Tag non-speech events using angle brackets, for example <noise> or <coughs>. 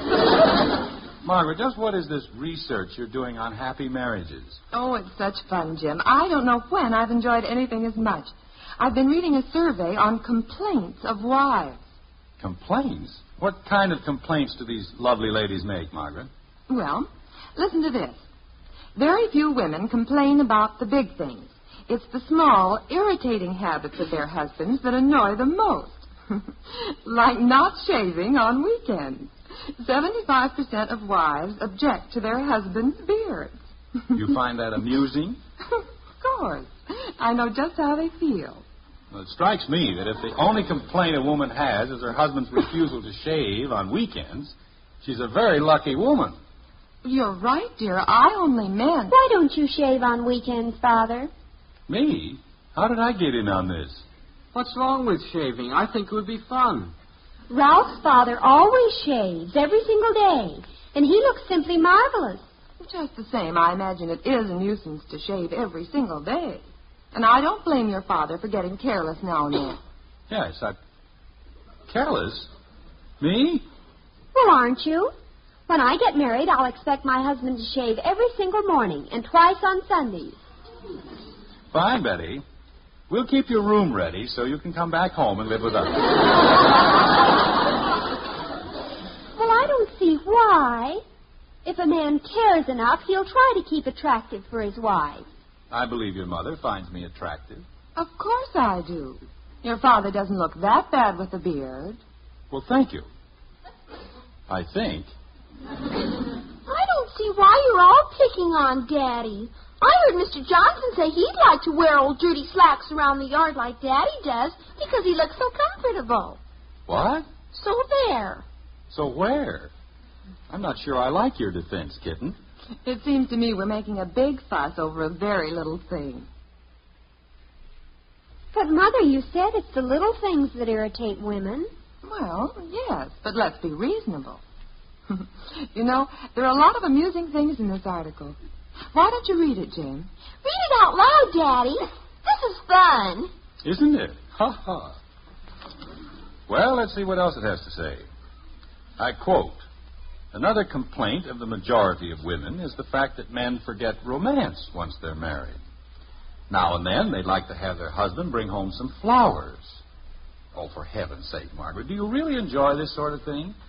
Margaret, just what is this research you're doing on happy marriages? Oh, it's such fun, Jim. I don't know when I've enjoyed anything as much. I've been reading a survey on complaints of wives. Complaints? What kind of complaints do these lovely ladies make, Margaret? Well, listen to this. Very few women complain about the big things. It's the small, irritating habits of their husbands that annoy them most. <laughs> like not shaving on weekends. 75% of wives object to their husband's beards. You find that amusing? <laughs> of course. I know just how they feel. Well, it strikes me that if the only complaint a woman has is her husband's refusal to shave on weekends, she's a very lucky woman. You're right, dear. I only meant. Why don't you shave on weekends, Father? Me? How did I get in on this? What's wrong with shaving? I think it would be fun. Ralph's father always shaves every single day, and he looks simply marvelous. Just the same, I imagine it is a nuisance to shave every single day. And I don't blame your father for getting careless now and then. Yes, I. Careless? Me? Well, aren't you? When I get married, I'll expect my husband to shave every single morning and twice on Sundays. Fine, Betty. We'll keep your room ready so you can come back home and live with us. Well, I don't see why. If a man cares enough, he'll try to keep attractive for his wife. I believe your mother finds me attractive. <coughs> Of course I do. Your father doesn't look that bad with a beard. Well, thank you. I think. I don't see why you're all picking on Daddy. I heard Mr. Johnson say he'd like to wear old dirty slacks around the yard like Daddy does because he looks so comfortable. What? So there. So where? I'm not sure I like your defense, kitten. It seems to me we're making a big fuss over a very little thing. But, Mother, you said it's the little things that irritate women. Well, yes, but let's be reasonable. <laughs> you know, there are a lot of amusing things in this article. Why don't you read it, Jane? Read it out loud, Daddy. This is fun. Isn't it? Ha ha. Well, let's see what else it has to say. I quote Another complaint of the majority of women is the fact that men forget romance once they're married. Now and then, they'd like to have their husband bring home some flowers. Oh, for heaven's sake, Margaret, do you really enjoy this sort of thing?